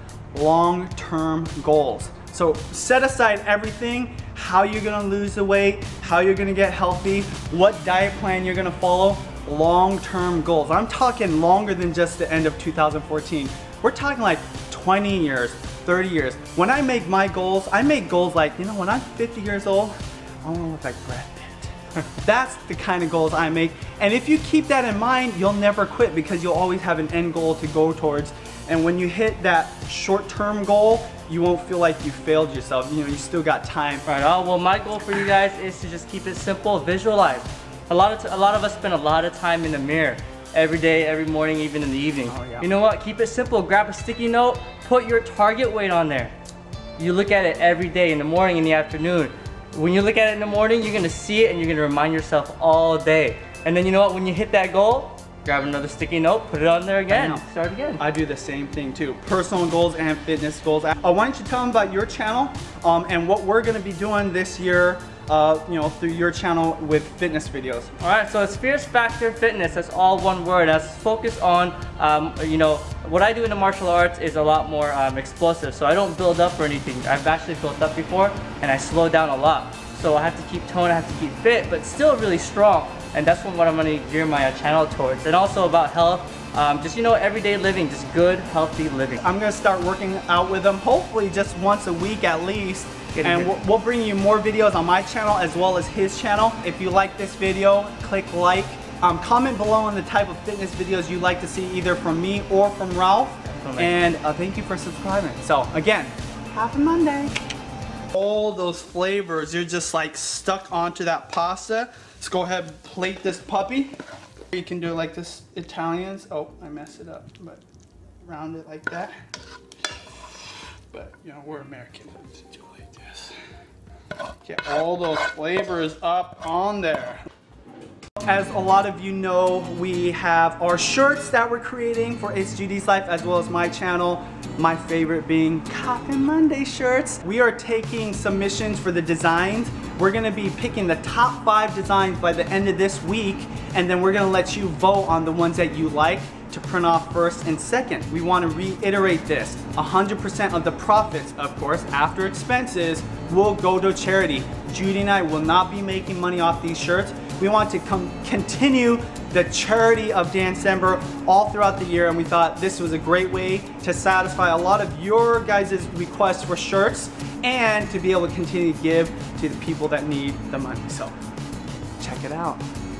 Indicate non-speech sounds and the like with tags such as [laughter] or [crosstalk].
long-term goals. So set aside everything, how you're gonna lose the weight, how you're gonna get healthy, what diet plan you're gonna follow, long-term goals. I'm talking longer than just the end of 2014. We're talking like 20 years, 30 years. When I make my goals, I make goals like, you know, when I'm 50 years old, I wanna look like Brad Pitt. [laughs] That's the kind of goals I make. And if you keep that in mind, you'll never quit because you'll always have an end goal to go towards. And when you hit that short-term goal, you won't feel like you failed yourself. You know, you still got time. Right on. Well, my goal for you guys is to just keep it simple, visualize. A lot of t- a lot of us spend a lot of time in the mirror every day, every morning, even in the evening. Oh, yeah. You know what? Keep it simple. Grab a sticky note, put your target weight on there. You look at it every day in the morning, in the afternoon. When you look at it in the morning, you're gonna see it and you're gonna remind yourself all day. And then you know what? When you hit that goal, grab another sticky note, put it on there again, start again. I do the same thing too. Personal goals and fitness goals. Uh, why don't you tell them about your channel um, and what we're gonna be doing this year, uh, you know, through your channel with fitness videos. All right, so it's Fierce Factor Fitness. That's all one word. That's focused on, um, you know, what I do in the martial arts is a lot more um, explosive. So I don't build up or anything. I've actually built up before, and I slow down a lot. So I have to keep tone, I have to keep fit, but still really strong. And that's what I'm gonna gear my channel towards. And also about health, um, just you know, everyday living, just good, healthy living. I'm gonna start working out with them, hopefully just once a week at least. Get and we'll, we'll bring you more videos on my channel as well as his channel. If you like this video, click like. Um, comment below on the type of fitness videos you'd like to see either from me or from Ralph. Definitely. And uh, thank you for subscribing. So again, happy Monday. All those flavors, you're just like stuck onto that pasta. Let's go ahead and plate this puppy. You can do it like this Italians. Oh, I messed it up, but round it like that. But you know, we're Americans. Let's do it like this. Get all those flavors up on there. As a lot of you know, we have our shirts that we're creating for ItsJudysLife as well as my channel. My favorite being Coffee Monday shirts. We are taking submissions for the designs. We're gonna be picking the top five designs by the end of this week, and then we're gonna let you vote on the ones that you like to print off first and second. We want to reiterate this. 100% of the profits, of course, after expenses, will go to charity. Judy and I will not be making money off these shirts. We want to com- continue the charity of December all throughout the year, and we thought this was a great way to satisfy a lot of your guys' requests for shirts and to be able to continue to give to the people that need the money. So check it out.